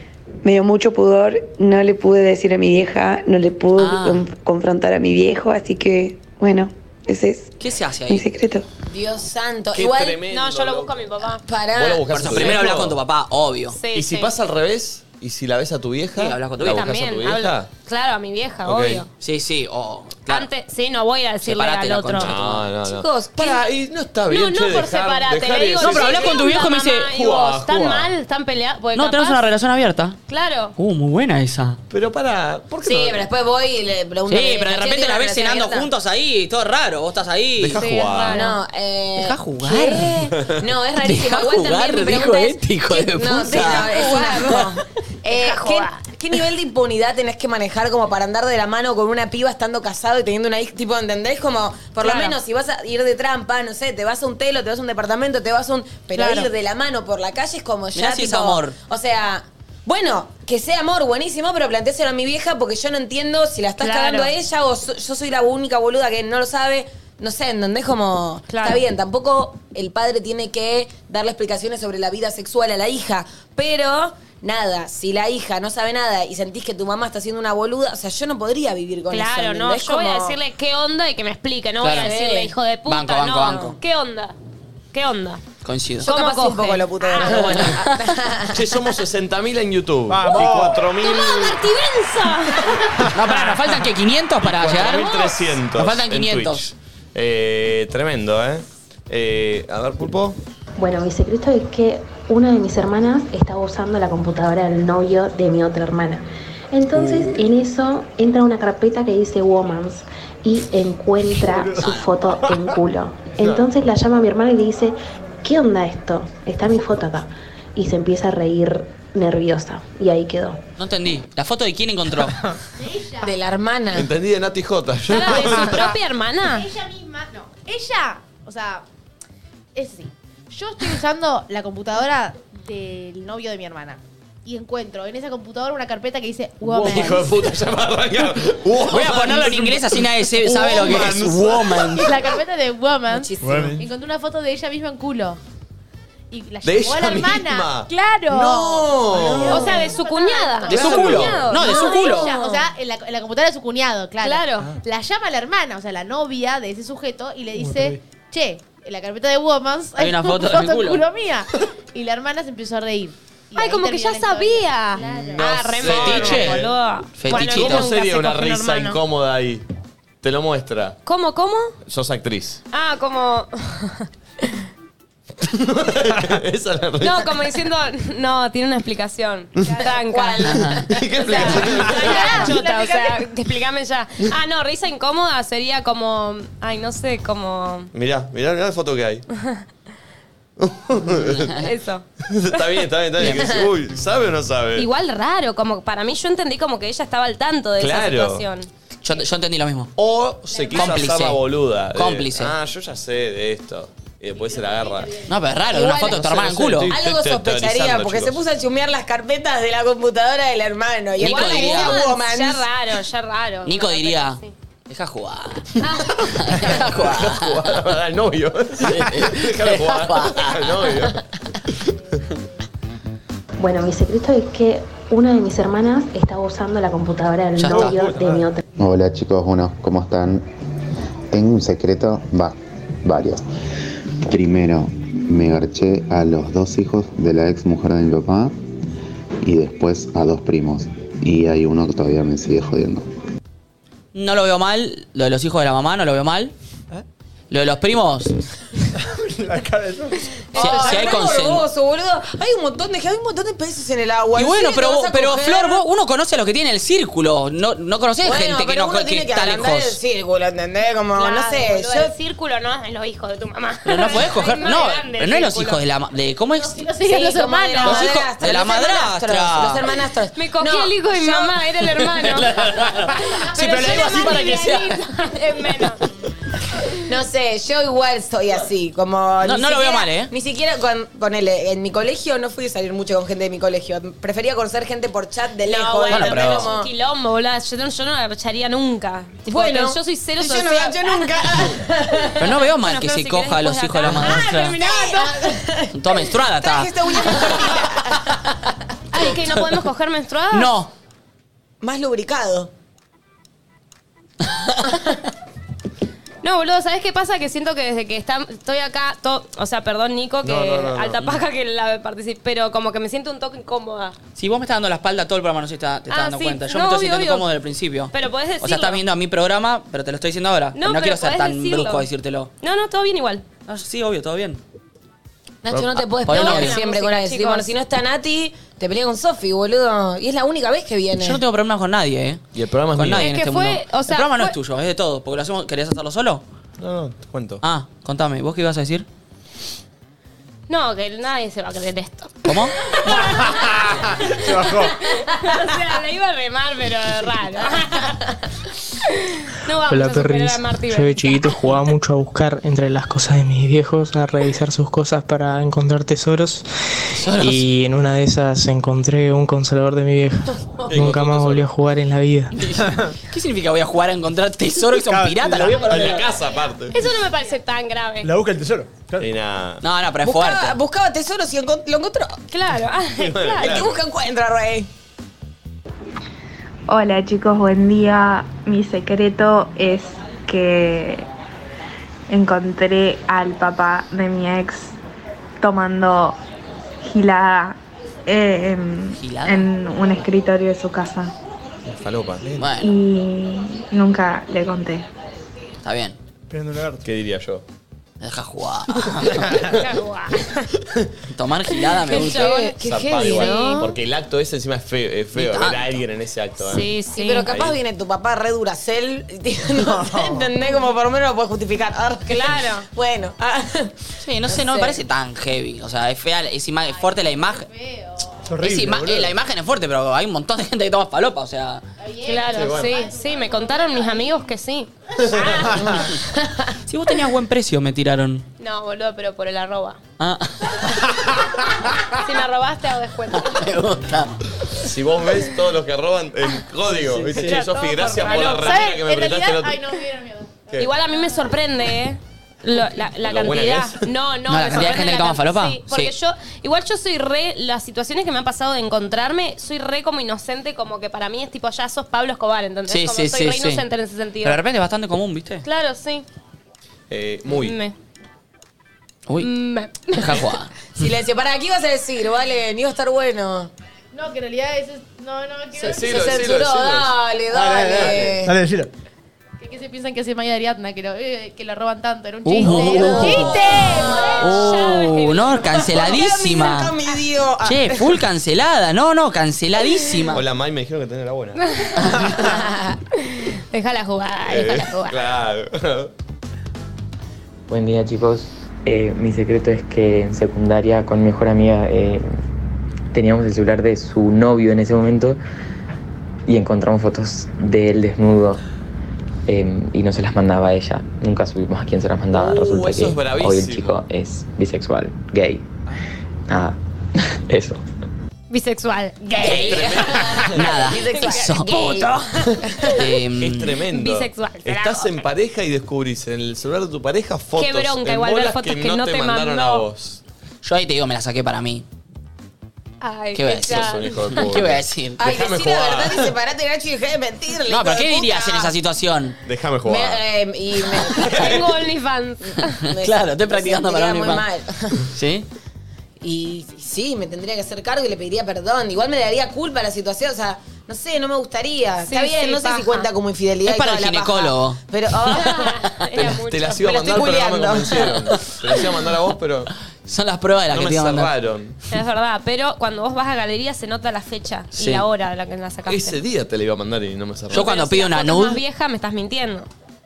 me dio mucho pudor, no le pude decir a mi vieja, no le pude Ah. con- confrontar a mi viejo, así que bueno, ese es ¿Qué se hace mi ahí? secreto. Dios santo. Qué igual. tremendo, no, yo lo busco a mi papá. Pará. Vos lo buscás Por eso, en tu teléfono. primero hablas con tu papá, obvio. Sí, Y si sí. pasa al revés, ¿Y si la ves a tu vieja? Sí, hablas con tu ¿La vieja. buscas a tu También, vieja? hablo- Claro, a mi vieja, Ok. Ah, obvio. Sí, sí, o. Antes, sí, no voy a decirle Separate al la otro. concha de tu No, madre. no, no. Chicos, Pará, y no está bien, No, che, no por dejar- separate. dejar le digo, eso. No, pero hablá ¿qué con tu onda, viejo, me dice, mamá? Y "Jugá, vos, ¿Están jugá". mal? ¿Están peleados? No, tenemos una relación abierta. Claro. Uh, muy buena esa. Pero para, ¿por Sí, pero después voy y le pregunto. Sí, pero de repente la ves cenando juntos ahí, todo raro, vos estás ahí. Dejá Sí, es jugar. raro. No, eh. Dejá jugar. No, es rarísimo. Dejá Igual jugar, también mi dijo pregunta es. este hijo de No, sí, no, puta. es una- no. Eh, ¿qué, qué nivel de impunidad tenés que manejar como para andar de la mano con una piba estando casado y teniendo una hija? Tipo, ¿entendés? Como, por Claro. lo menos, si vas a ir de trampa, no sé, te vas a un telo, te vas a un departamento, te vas a un. Pero Claro. ir de la mano por la calle es como ya. Mirá si es tipo, amor. O sea. Bueno, que sea amor, buenísimo, pero planteéselo a mi vieja porque yo no entiendo si la estás Claro. cagando a ella o so- yo soy la única boluda que no lo sabe. No sé, en donde es como. Está bien, tampoco el padre tiene que darle explicaciones sobre la vida sexual a la hija, pero. Nada, si la hija no sabe nada y sentís que tu mamá está siendo una boluda, o sea, yo no podría vivir con eso. Claro, no, ¿entendés? yo voy a Como- decirle qué onda y que me explique, no voy a Claro. decirle hijo de puta, Banco, banco, no. banco. ¿Qué onda? ¿Qué onda? Coincido. ¿Cómo capaz sí un coge? poco lo puteo, pero bueno. Che, somos 60.000 en YouTube. Vamos. Y 4.000. No, pará, nos faltan que 500 para llegar. 4.300. Nos faltan en 500. Twitch. Eh, tremendo, ¿eh? ¿eh? A ver, pulpo. Bueno, mi secreto es que una de mis hermanas estaba usando la computadora del novio de mi otra hermana. Entonces, en eso entra una carpeta que dice Womans y encuentra su foto en culo. Entonces la llama a mi hermana y le dice, ¿qué onda esto? Está mi foto acá. Y se empieza a reír nerviosa. Y ahí quedó. No entendí. ¿La foto de quién encontró? De la hermana. Entendí de Nati J. Yo- Pará, ¿De su propia hermana? Ella misma, no. Ella, o sea, es así. Yo estoy usando la computadora del novio de mi hermana. Y encuentro en esa computadora una carpeta que dice Woman. Hijo de puta, ya me arrancaron. Voy a ponerlo en inglés así nadie se- sabe lo que es. Woman. La carpeta de Woman. Muchísimo. Woman. Encontré una foto de ella misma en culo. Y la ¿De llevó a la ella hermana. misma? ¡Claro! No. O sea, de su cuñada. De su culo. No, de su culo. Ah. ella, o sea, en la, en la computadora de su cuñado, claro. Claro. La llama la hermana, o sea, la novia de ese sujeto, y le dice, che, en la carpeta de Womans Hay una foto de mi en culo". culo mía. Y la hermana se empezó a reír. Ay, como que ya sabía. ah, re sé. fetiche. boludo. Fetichito. ¿Cómo nunca sería se una cogió un risa hermano. incómoda ahí? Te lo muestra. ¿Cómo, cómo? Sos actriz. Ah, como... Esa es la risa. No, como diciendo... No, tiene una explicación. Tranca. ¿Qué explica? Tranca, chuta, o sea, te explícame ya. Ah, no, risa incómoda sería como... Ay, no sé, como... Mirá, mirá, mirá la foto que hay. Eso. está bien, está bien, está bien. Que- Uy, ¿sabe o no sabe? Igual raro, como para mí yo entendí como que ella estaba al tanto de esa Claro. situación. Yo, yo entendí lo mismo. O se quiso Cómplice. hacer la boluda. de, Cómplice. Ah, yo ya sé de esto. Y después se la agarra. No, pero es raro, una foto de No sé, tu hermana no en sé, culo. estoy- Algo estoy sospecharía teorizando, porque se chicos. puso a chumear las carpetas de la computadora del hermano. Y Nico igual diría- la Woman. Ya raro, ya raro. Nico No, diría, deja jugar. Deja jugar. jugar al novio. Déjalo jugar al novio. Bueno, mi secreto es que una de mis hermanas estaba usando la computadora del Ya está. novio de mi otra. Hola chicos, bueno, ¿cómo están? Tengo un secreto, va, varios. Primero, me garché a los dos hijos de la ex mujer de mi papá y después a dos primos. Y hay uno que todavía me sigue jodiendo. No lo veo mal. Lo de los hijos de la mamá no lo veo mal. Lo de los primos. La cara de Sofi. Si- si Ah, hay re consen- morboso, boludo. Hay un montón de hay un montón de peces en el agua. Y ¿En bueno, serio pero, te vos- vas a pero coger? Flor, vos- uno conoce a los que tiene el círculo. No, no conoces Bueno, gente que, pero no, uno que tiene que está agrandar el lejos. círculo, ¿entendés? Como, no sé, boludo, yo... El círculo no es los hijos de tu mamá. Pero no podés coger. más No, grande pero no es los círculo. hijos de la. ma- De, ¿Cómo es? Sí, los como de hermanos. Los hijos madrastra, de la los hermanastros, madrastra. Los hermanastros. Me cogí el hijo de mi mamá, era el hermano. Sí, pero le digo así para que sea. No sé, yo igual soy así, como... No, no lo veo mal, ¿eh? Ni siquiera con, con él. En mi colegio no fui a salir mucho con gente de mi colegio. Prefería conocer gente por chat de lejos. No, bueno, ¿entendés? pero es Como- un quilombo, boludo. Yo, no- yo no la apacharía nunca. Tipo, Bueno, yo soy cero yo no social. yo nunca. Pero no veo mal Bueno, que Flor, se si coja a querés Ah, los hijos después de la madrastra. Toda menstruada está. Ah, Ay, que no podemos coger menstruadas. No. Más lubricado. No, boludo, ¿sabes qué pasa? Que siento que desde que está- estoy acá, to- o sea, perdón, Nico, que No, no, no, no. alta paja que la participé, pero como que me siento un toque incómoda. Si vos me estás dando la espalda todo el programa, no sé si está- te estás Ah, dando sí. cuenta. No, Yo me estoy obvio, sintiendo obvio. cómodo desde el principio. Pero podés O sea, decirlo. estás viendo a mi programa, pero te lo estoy diciendo ahora. No, Pero No, pero quiero ser podés tan decirlo. brusco a decírtelo. No, no, todo bien igual. No, sí, obvio, todo bien. Nacho, no te Ah, puedes ponle una pelear canción. siempre con Música, él. Sí, chicos. bueno, si no está Nati, te peleé con Sofi, boludo. Y es la única vez que viene. Yo no tengo problemas con nadie, ¿eh? Y el programa Con mío. nadie Es en que este fue- mundo. o sea, el programa no fue- es tuyo, es de todo. Porque lo hacemos, ¿Querías hacerlo solo? No, no, te cuento. Ah, contame, ¿vos qué ibas a decir? No, que nadie se va a creer esto. ¿Cómo? Se bajó. o sea, la iba a remar, pero raro. no vamos Hola a superar perris, a Marty yo de chiquito jugaba mucho a buscar entre las cosas de mis viejos, a revisar sus cosas para encontrar tesoros y en una de esas encontré un consolador de mi vieja. Nunca más volví a jugar en la vida. ¿Qué significa voy a jugar a encontrar tesoro y son Claro, piratas? lo voy a parar en la casa, aparte. Eso no me parece tan grave. La busca el tesoro. Y nada. No, no, pero es Buscaba, fuerte. buscaba tesoros y encon- lo encontró. Claro. claro. El que busca encuentra, rey. Hola chicos, buen día. Mi secreto es que encontré al papá de mi ex tomando gilada, eh, en- ¿Gilada? en un escritorio de su casa. Falopa. Y nunca le conté. Está bien. ¿Qué diría yo? Deja jugar. Tomar gilada me Qué gusta. chabón, Qué zarpado heavy, igual. ¿no? Porque el acto ese encima es feo, es feo Ni ver tanto. a alguien en ese acto. ¿eh? Sí, sí. Pero capaz Ahí. viene tu papá re duracel. y te- No, sé, ¿entendés? Como por lo menos lo puedes justificar. Ah, Claro. Bueno. ah. Sí, no sé, no me sé. parece tan heavy. O sea, es fea, es, ima- es fuerte la imagen. Es horrible, ima- boludo. eh, la imagen es fuerte, pero hay un montón de gente que toma palopa, o sea. Claro, Sí, bueno. sí, sí, me contaron mis amigos que sí. si vos tenías buen precio, me tiraron. No, boludo, pero por el arroba. Ah, Si me robaste, hago descuento. me gusta. Si vos ves todos los que roban el código, sí, dice, sí. che, Claro, Sofi, todo gracias por por la valor. remera ¿Sabes? que me En prestaste el realidad, otro. ay, no vieron mierda. ¿Qué? Igual a mí me sorprende, ¿eh? Lo- la la Lo buena que cantidad. es. No, no. No, la me cantidad de sorprende gente que la toma can- falopa. Sí, porque Sí. yo, igual yo soy re, las situaciones que me han pasado de encontrarme, soy re como inocente, como que para mí es tipo, ya sos Pablo Escobar, ¿entendés? Sí, como sí, soy sí, re sí. inocente en ese sentido. Pero de repente es bastante común, ¿viste? Claro, sí. Eh, muy. Me. Uy. Me. Deja jugar. Silencio. ¿Para qué vas a decir? Vale, ni va a estar bueno. No, que en realidad eso es. No, no, que. Se censuró. Dale, dale. Dale, decilo. Que, que se piensan que hace Maya Ariadna, que lo, eh, que lo roban tanto. Era un Uh. chiste. ¡Era un chiste! Uh, no, canceladísima. Mi Dios. Ah. Che, full cancelada. No, no, canceladísima. Hola, May, me dijeron que tenés la buena. Déjala jugar, Eh, déjala jugar. claro. Buen día chicos. Eh, mi secreto es que en secundaria con mi mejor amiga eh, teníamos el celular de su novio en ese momento y encontramos fotos de él desnudo eh, y no se las mandaba a ella. Nunca supimos a quién se las mandaba. Uh, Resulta eso es que bravísimo. hoy el chico es bisexual, gay. Nada, eso. Bisexual. Gay. Nada. Bisexual. Eso. Gay. Em, es tremendo. Bisexual, Estás en pareja y descubrís en el celular de tu pareja fotos. Qué bronca en igual ver bolas fotos que, que no, no te, te mandaron mandó. a vos. Yo ahí te digo, me la saqué para mí. Ay, ¿Qué voy a decir? chan. Sos un hijo de puta. ¿Qué voy a decir? Ay, Déjame decí la jugar. verdad y separate, Nacho, y dejé de mentirle. No, pero ¿qué diría dirías en esa situación? Déjame Me, eh, y me, Tengo OnlyFans. me- Claro, estoy practicando me para sentiría muy mal. OnlyFans. ¿Sí? Y, y sí, me tendría que hacer cargo y le pediría perdón. Igual me daría culpa a la situación, o sea, no sé, no me gustaría. Sí, Está bien, sí, no sé paja. si cuenta como infidelidad. Es y para toda el la paja. ginecólogo. Pero, ah, Te las iba a Me la estoy mandar, pero no me culiando. convencieron. Te las iba a mandar a vos, pero. Son las pruebas de las no que me te iba a mandar. cerraron. Es verdad, pero cuando vos vas a galería se nota la fecha Sí. y la hora a la que la sacaste. Ese día te la iba a mandar y no me cerraron. Yo cuando pido una Foto más nude, vieja me estás mintiendo.